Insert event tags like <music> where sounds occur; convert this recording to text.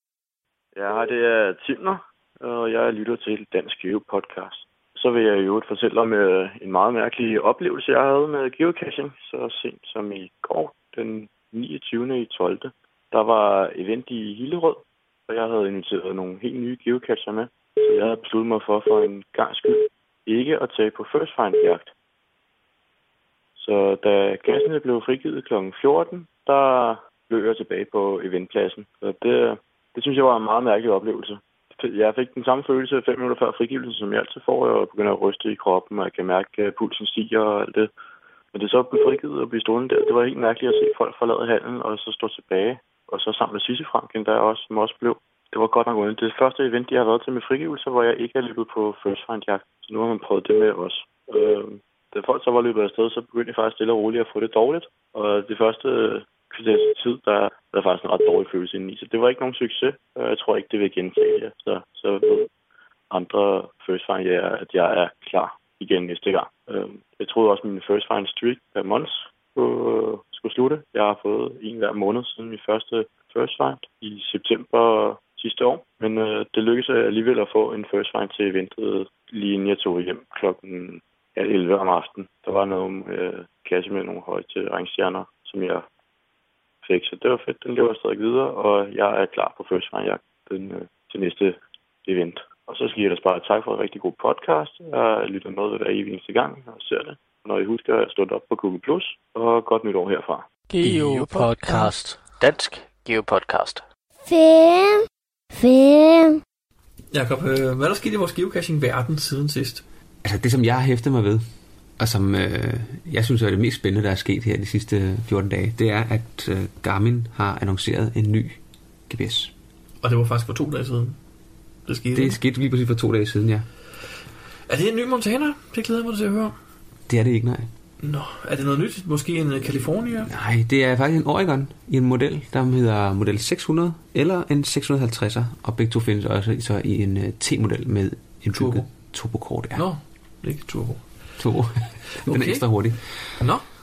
Ja, hej, det er Timner, og jeg lytter til Dansk Geo Podcast. Så vil jeg i øvrigt fortælle om øh, en meget mærkelig oplevelse, jeg havde med geocaching så sent som i går, den 29. i 12. Der var event i Hillerød, og jeg havde inviteret nogle helt nye geocacher med, så jeg havde besluttet mig for for en gang skyld ikke at tage på first find jagt. Så da gassene blev frigivet kl. 14, der blev jeg tilbage på eventpladsen. Så det, det synes jeg var en meget mærkelig oplevelse. Jeg fik den samme følelse fem minutter før frigivelsen, som jeg altid får. Jeg begynder at ryste i kroppen, og jeg kan mærke, at pulsen stiger og alt det. Men det er så at blive frigivet og blive stående der. Det var helt mærkeligt at se folk forlade hallen og så stå tilbage. Og så sammen med Sisse Franken, der også, som også blev. Det var godt nok uden. Det første event, jeg har været til med frigivelse, hvor jeg ikke er løbet på first find jagt. Så nu har man prøvet det med os. Øh, da folk så var løbet afsted, så begyndte jeg faktisk stille og roligt at få det dårligt. Og det første kvarters tid, der var der faktisk en ret dårlig følelse indeni. Så det var ikke nogen succes, og jeg tror ikke, det vil gentage det. Så, så ved andre first find, jeg, at jeg er klar igen næste gang. Øh, Jeg troede også, at min first find streak per måned skulle, skulle slutte. Jeg har fået en hver måned siden min første first find i september sidste år. Men øh, det lykkedes alligevel at få en first find til eventet, lige inden jeg tog hjem klokken halv 11 om aftenen. Der var noget øh, kasse med nogle højte rangstjerner, som jeg fik. Så det var fedt. Den lever stadig videre, og jeg er klar på First Find Jagt den, øh, til næste event. Og så skal jeg ellers bare have tak for en rigtig god podcast. Jeg lytter med hver evig eneste gang og ser det. Når I husker at slå det op på Google+, Plus, og godt nytår herfra. Geo Podcast. Dansk Geo Podcast. fem, fem, Jakob, øh, hvad er der sket i vores geocaching-verden siden sidst? Altså det, som jeg har hæftet mig ved, og som øh, jeg synes er det mest spændende, der er sket her de sidste 14 dage, det er, at øh, Garmin har annonceret en ny GPS. Og det var faktisk for to dage siden. Det skete. Det skete lige præcis for to dage siden, ja. Er det en ny Montana? Det glæder jeg mig til at høre. Det er det ikke, nej. Nå, er det noget nyt? Måske en øh, California? Nej, det er faktisk en Oregon i en model, der hedder model 600 eller en 650'er, og begge to findes også så i en øh, T-model med en Turbo. turbokort. Ja, Ja. Nå, det er ikke turbo. turbo. <laughs> den Okay. er ekstra hurtig. Nå,